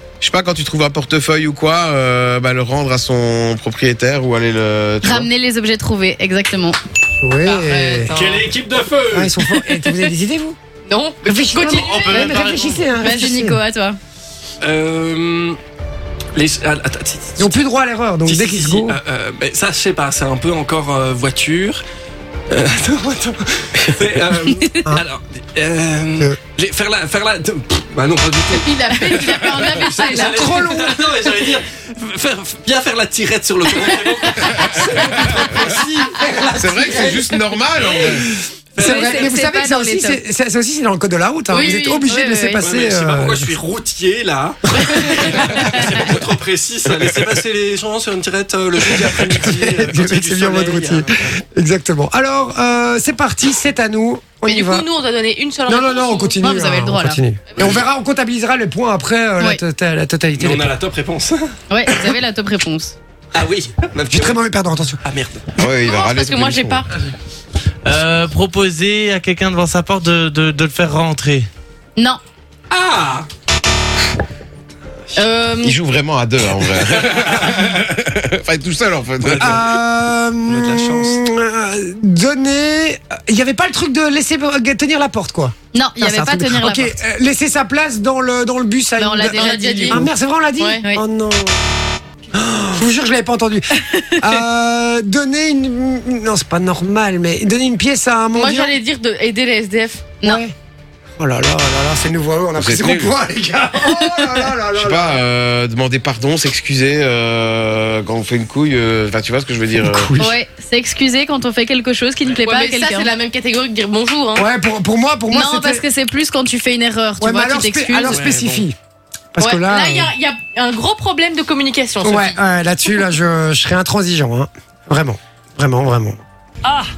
Je sais pas quand tu trouves un portefeuille ou quoi, euh, bah, le rendre à son propriétaire ou aller le. tu vois. Ramener les objets trouvés, exactement. Ouais. Arrête, hein. Quelle équipe de feu Ah, ils sont forts. Eh, vous avez des idées vous Non, Réfléchissez. Continue. On peut Ouais, même mais pas réfléchissez. Hein, Vas-y réfléchissez. Nico, à toi. Euh, les- ah, attends, si, si, Ils n'ont plus droit à l'erreur, donc si, dès si, qu'ils si, se go. euh, euh, mais ça, je sais pas, c'est un peu encore euh, voiture. Euh, attends, attends. C'est, euh, alors, euh, Euh. les- faire la, faire la. pff, Bah non, pas du tout. Il a fait, il a fait un ABC là. J'allais- Non, mais j'allais dire, faire, bien faire la tirette sur le front. C'est vrai que c'est juste normal. en vrai. C'est Ouais, vrai. c'est- Mais vous c'est savez pas que ça dans les aussi, tops. c'est ça- ça aussi, c'est dans le code de la route. hein. Oui, Vous êtes oui. obligé Ouais, de laisser ouais. Ouais, mais passer. je sais pas euh, pourquoi je suis routier là. c'est beaucoup trop précis ça. Laissez passer les gens sur une tirette euh, le jeudi après-midi. euh, Le mec, quand il y a du c'est bien en mode soleil, routier. hein. Exactement. Alors, euh, c'est parti, c'est à nous. On Mais y du va. coup, nous, on doit donner une seule Non, non, réponse non, on ou- continue. Non, vous avez hein, le droit, on là. continue. Et on verra, on comptabilisera les points après euh, la, Oui. tota- la totalité. Mais des on a points. la top réponse. Ouais, vous avez la top réponse. Ah oui. Je suis très mauvais perdant, attention. Ah merde. Ouais, il va Non, râler parce que toute moi, j'ai l'émission. pas. Euh, proposer à quelqu'un devant sa porte de, de, de le faire rentrer. Non. Ah. Euh, Il joue vraiment à deux hein, en vrai. enfin, tout seul en fait. Euh, a de la chance. euh, Donner. Il n'y avait pas le truc de laisser euh, tenir la porte, quoi. Non, il n'y Ah, avait c'est un pas truc de- tenir la Ok, porte. euh, laisser sa place dans le, dans le bus à Bah, on une- l'a on déjà l'a dit. dit. du Ah coup. merde, c'est vrai, on l'a dit Ouais. Oh non. Je vous jure, je l'avais pas entendu. Euh, donner une. Non, c'est pas normal, mais donner une pièce à un moi, mendiant. j'allais dire de aider les SDF. Non. Oh là là, oh là là, c'est nouveau, on a Vous pris êtes ce qu'on nuls. pourra, les gars. Oh là là là Je là sais là. pas, euh, demander pardon, s'excuser euh, quand on fait une couille. euh, Enfin, tu vois ce que je veux dire. euh. Ouais, c'est excuser quand on fait quelque chose qui ne plaît Ouais, pas à mais ça, quelqu'un. c'est la même catégorie que dire bonjour. Hein. Ouais, pour, pour moi, pour moi, non, parce c'était. que c'est plus quand tu fais une erreur, tu Ouais, mais vois, tu alors, spé- t'excuses. alors Ouais, spécifie. Parce Ouais, que là. il y a- il y, a un gros problème de communication. euh, Sophie. ouais, ouais, là-dessus, là, je, je serais intransigeant. Hein. Vraiment. Vraiment, vraiment. Ah.